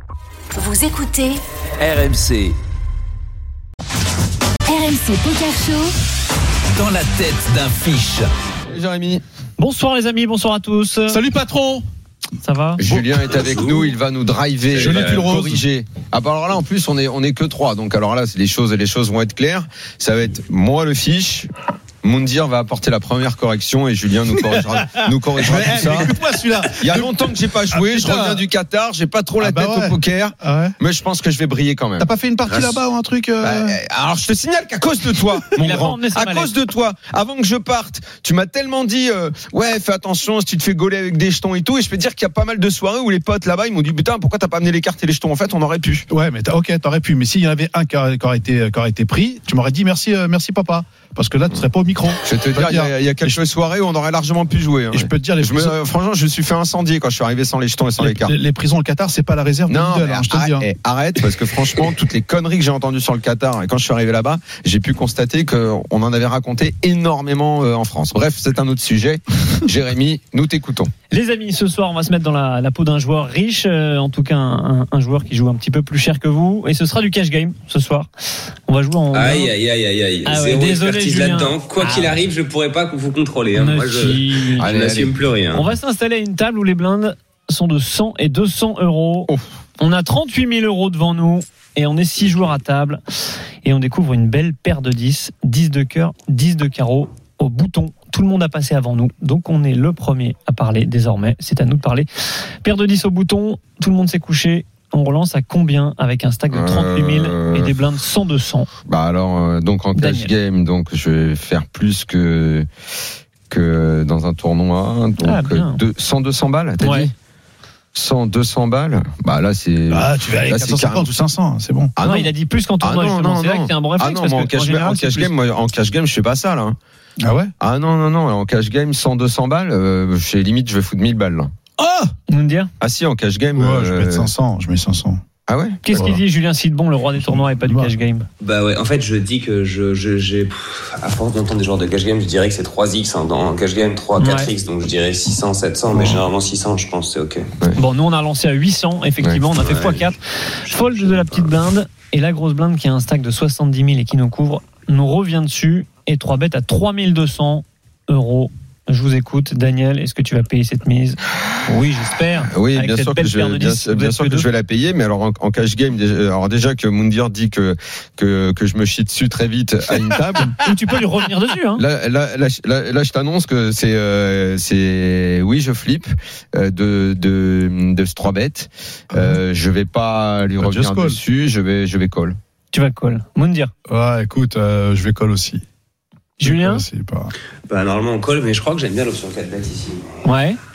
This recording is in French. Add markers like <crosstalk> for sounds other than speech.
Vous écoutez RMC, RMC Poker Show. dans la tête d'un fiche. Jérémy. Bonsoir les amis, bonsoir à tous. Salut patron Ça va Julien est avec nous, il va nous driver, Joli euh, pull rose. corriger. Ah bah alors là en plus on est on est que trois, donc alors là c'est les choses les choses vont être claires. Ça va être moi le fiche. Moundir va apporter la première correction et Julien nous <laughs> corrigera, nous corrigera Mais, tout ça. mais écoute-moi celui-là. Il y a longtemps que j'ai pas joué, je putain. reviens du Qatar, j'ai pas trop la Ah bah tête ouais. au poker, Ah ouais. mais je pense que je vais briller quand même. T'as pas fait une partie là-bas ou un truc euh, Bah, euh, alors je te signale qu'à cause de <laughs> toi, mon a pas grand, emmené sa à mallette. cause de toi, avant que je parte, tu m'as tellement dit euh, ouais fais attention si tu te fais gauler avec des jetons et tout, et je peux te dire qu'il y a pas mal de soirées où les potes là-bas ils m'ont dit putain pourquoi t'as pas amené les cartes et les jetons en fait on aurait pu. Ouais, mais t'as- ok, t'aurais pu. Mais s'il y en avait un qui aurait qui aurait été, qui aurait été pris, tu m'aurais dit merci, euh, merci papa, parce que là tu serais pas au micro. Je vais te dire il y a- il y, a quelques soirées où on aurait largement pu jouer. hein. Et je peux te dire les Je me- prisons, euh, franchement je me suis fait incendier quand je suis arrivé sans les jetons et sans les, les, cartes. les- les prisons au Qatar, c'est pas la Ah, réserve. Non, de Lidl, mais hein, je te le dis. arrête, hein. eh, arrête, parce que franchement, toutes les conneries que j'ai entendues sur le Qatar, et quand je suis arrivé là-bas, j'ai pu constater qu'on en avait raconté énormément euh, en France. Bref, c'est un autre sujet. <laughs> Jérémy, nous t'écoutons. Les amis, ce soir on va se mettre dans la, la peau d'un joueur riche, euh, en tout cas un, un- un joueur qui joue un petit peu plus cher que vous, et ce sera du cash game ce soir. On va jouer en... Aïe, aïe, aïe, aïe, aïe. Ah ouais, Zéro désolé, expertise Julien. là-dedans. Quoi Ah. qu'il arrive, je pourrais pas vous contrôler. hein. Monsieur. Moi, je, je Allez, n'assume plus rien. On va s'installer à une table où les blindes sont de 100 et 200 euros. Oh. On a 38 000 euros devant nous et on est 6 joueurs à table et on découvre une belle paire de 10, 10 de cœur, 10 de carreau au bouton. Tout le monde a passé avant nous, donc on est le premier à parler désormais. C'est à nous de parler. Paire de 10 au bouton, tout le monde s'est couché. On relance à combien avec un stack de 38 Euh. 000 et des blindes 100-200 Bah alors, euh, donc en cash Daniel. game, donc je vais faire plus que que dans un tournoi, donc Ah, bien. euh, deux- 100 200 balles, t'as Ouais. dit 100 200 balles. Bah là c'est Ah, tu vas aller Là, c'est 450 ou 500, c'est bon. Ah non, non. il a dit plus qu'en Ah tournoi. non, justement. non, c'est là non. que c'est un bon réflexe Ah non, parce mais en que en cash, général, en c'est cash plus. game, moi, en cash game, je fais pas ça là. hein. Ah ouais Ah non non non, en cash game 100 200 balles, euh, chez limite je vais foutre 1000 balles. là. Nous dire Ah si, en cash game. Ouais, euh, je mets 500, je mets 500. Ah ouais. Qu'est-ce Voilà. qu'il dit Julien Sidbon, le roi des tournois et pas du Voilà. cash game Bah ouais, en fait, je dis que je, je- j'ai, pff, à force d'entendre des joueurs de cash game, je dirais que c'est 3x hein, dans cash game, 3, Ouais. 4x, donc je dirais 600, 700, mais généralement 600, je pense, c'est ok. Bon, nous on a lancé à 800, effectivement, on a fait Ouais. x4. Fold de la petite blinde et la grosse blinde qui a un stack de 70 000 et qui nous couvre, nous revient dessus et 3 bêtes à 3200 euros. Je vous écoute, Daniel, est-ce que tu vas payer cette mise Oui, j'espère. Oui, Avec bien cette sûr que belle je paire de vais, bien, dix, vous bien êtes sûr que que je deux. vais la payer, mais alors en, en cash game, déjà- alors déjà que Moundir dit que, que que je me chie dessus très vite à une table. <laughs> Ou tu peux lui revenir dessus. <laughs> Hein. Là, là, là, je- là, là, je t'annonce que c'est, euh, c'est, oui, je flippe euh, de de de ce 3 bêtes. Euh, je vais pas lui Ah, revenir just call. dessus. Je vais, je vais call. Tu vas call. Moundir. Ouais, écoute, euh, je vais coller aussi. Je vais Julien colle aussi, pas- Bah normalement on colle, mais je crois que j'aime bien l'option 4 bêtes ici. Ouais.